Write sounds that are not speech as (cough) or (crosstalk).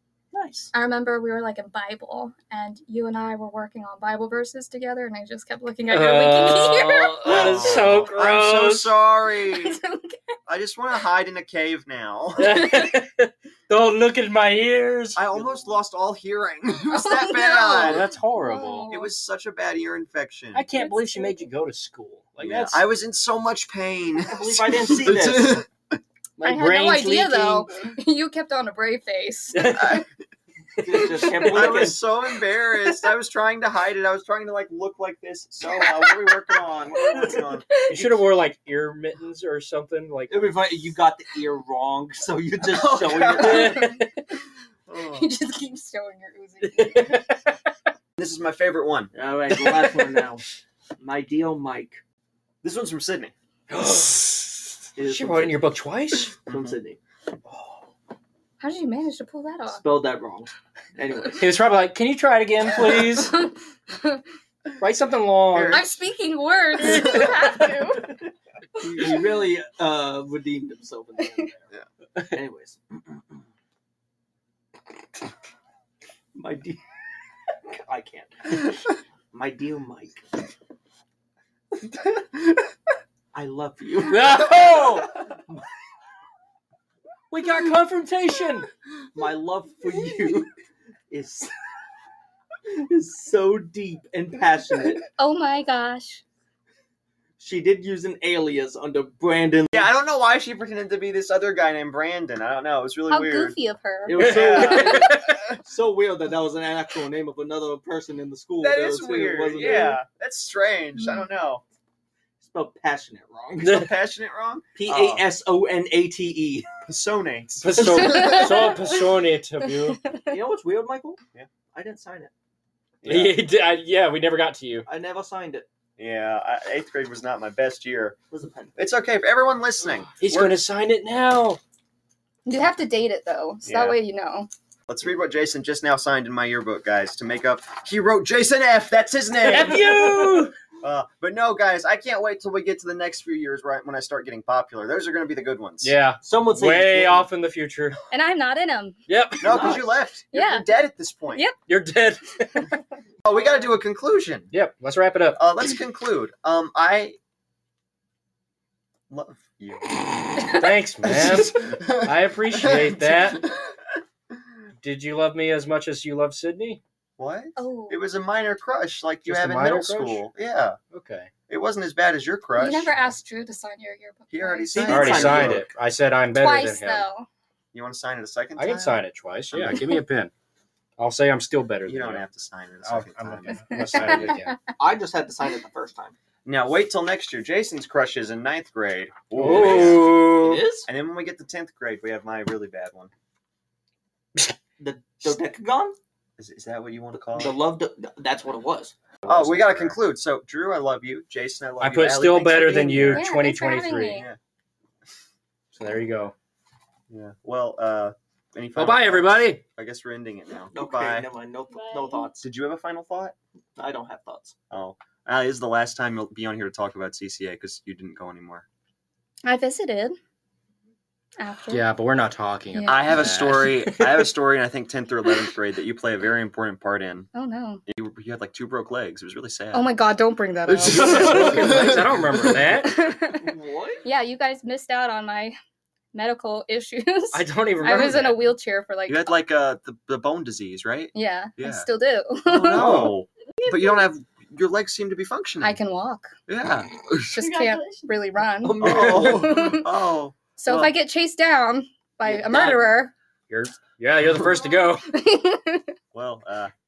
Nice. I remember we were like in Bible, and you and I were working on Bible verses together, and I just kept looking at your leaking ear. Oh, that is so gross. I'm so (laughs) I (laughs) sorry. don't I just want to hide in a cave now. (laughs) Don't look at my ears. I almost lost all hearing. It was Oh, that no. Oh, bad. that's horrible. No. It was such a bad ear infection. I can't Oh, That's believe she made you go to school. Like that's I was in so much pain. I can't believe I (laughs) didn't see this. my I had no brain's idea though. leaking. (laughs) you kept on a brave face. I, Just, just kept I looking. was so embarrassed. I was trying to hide it. I was trying to like look like this. So uh, what are we working on? What are we working on? You should have wore like ear mittens or something. Like It'd be funny if you got the ear wrong, (laughs) so you're just Oh, showing God. it. Oh. you just keep showing your (laughs) oozing. This is my favorite one. (laughs) All right, the last one now. My deal, Mike. This one's from Sydney. (laughs) It is she from wrote in Sydney. your book (laughs) twice. From Sydney. How did you manage to pull that off? (laughs) Spelled that wrong. Anyways. He was probably like, "Can you try it again, (laughs) please? Write something long." I'm speaking words. (laughs) You have to. (laughs) he, he really uh, redeemed himself in the end there. (laughs) Anyways. (clears throat) My deal. (laughs) (laughs) I can't. My deal, Mike. I love you. No, we got confrontation. My love (laughs) for you is is so deep and passionate. Oh my gosh. She did use an alias under Brandon. Yeah, I don't know why she pretended to be this other guy named Brandon. I don't know. It was really How weird. goofy of her. It was so, (laughs) Yeah. so weird that that was an actual name of another person in the school. That was is who it weird. wasn't. Yeah, that's strange. I don't (laughs) know. Spelled passionate (laughs) (laughs) wrong. Is passionate wrong? P A S O N A T E. Passionate. But so, so passionate of you. You know what's weird, Michael? Yeah. I didn't sign it. Yeah. He did- I- (laughs) yeah, we never got to you. I never signed it. Yeah, I, eighth grade was not my best year. It was a pen. It's okay for everyone listening. He's we're- going to sign it now. (laughs) You have to date it though, so Yeah. that way you know. Let's read what Jason just now signed in my yearbook, guys, to make up. He wrote Jason F. That's his F name. (laughs) you. (laughs) uh, but no, guys, I can't wait till we get to the next few years right when I start getting popular. Those are going to be the good ones. Yeah, Someone say way yeah. off in the future. And I'm not in them. Yep, No, because you left. You're, Yeah. you're dead at this point. Yep. you're dead. Oh, we got to do a conclusion. (laughs) Yep, let's wrap it up. Uh, let's conclude. Um, I love (laughs) you. Thanks, man. I appreciate that. Did you love me as much as you love Sydney? What? Oh, It was a minor crush, like you Just have a in minor middle crush? school. Yeah. Okay. It wasn't as bad as your crush. you never asked Drew to sign your yearbook. He already twice. He signed, I did already sign signed it. it. I said I'm better Twice than him. though. You want to sign it a second I time? can sign it twice. Yeah, Okay. give me a pen. (laughs) I'll say I'm still better You than don't you. have to sign it a I'll, second Oh, I'm, time. gonna- I'm gonna sign it (laughs) again. I just had to sign it the first time. Now wait till next year. Jason's crush is in ninth grade. Ooh. It is? And then when we get to tenth grade, we have my really bad one. The dodecagon? Is, is that what you want to call The it? love. De- that's what it was. Oh, we gotta conclude. So Drew, I love you. Jason, I love I you. put Allie, still thanks for better than being you here. Yeah, thanks for having 2023. me. Yeah. So there you go. Yeah. Well, uh, any Bye final bye thoughts? everybody. I guess we're ending it now. Okay, Goodbye. never mind. No, no Bye. thoughts. Did you have a final thought? I don't have thoughts. Oh, uh, this is the last time you'll be on here to talk about CCA because you didn't go anymore. I visited. after. Yeah, but we're not talking. Yeah. about I have a that. (laughs) story. I have a story in I think tenth or eleventh grade that you play a very important part in. Oh no. You, you had like two broke legs. It was really sad. Oh my god, don't (laughs) bring that Broken legs, I up. don't remember that. What? yeah, you guys missed out on my medical (laughs) issues. I I, don't even remember. was in a that. wheelchair for like you had like uh the, the bone disease, right? (laughs) yeah, Yeah. I still do. Oh no! (laughs) but you don't have your legs seem to be functioning. I can walk. Yeah. (laughs) Just can't really run. Oh, Oh. (laughs) oh. so if well. I get chased down by Yeah, a murderer, You're, (laughs) yeah, you're the (laughs) first to go. Well. uh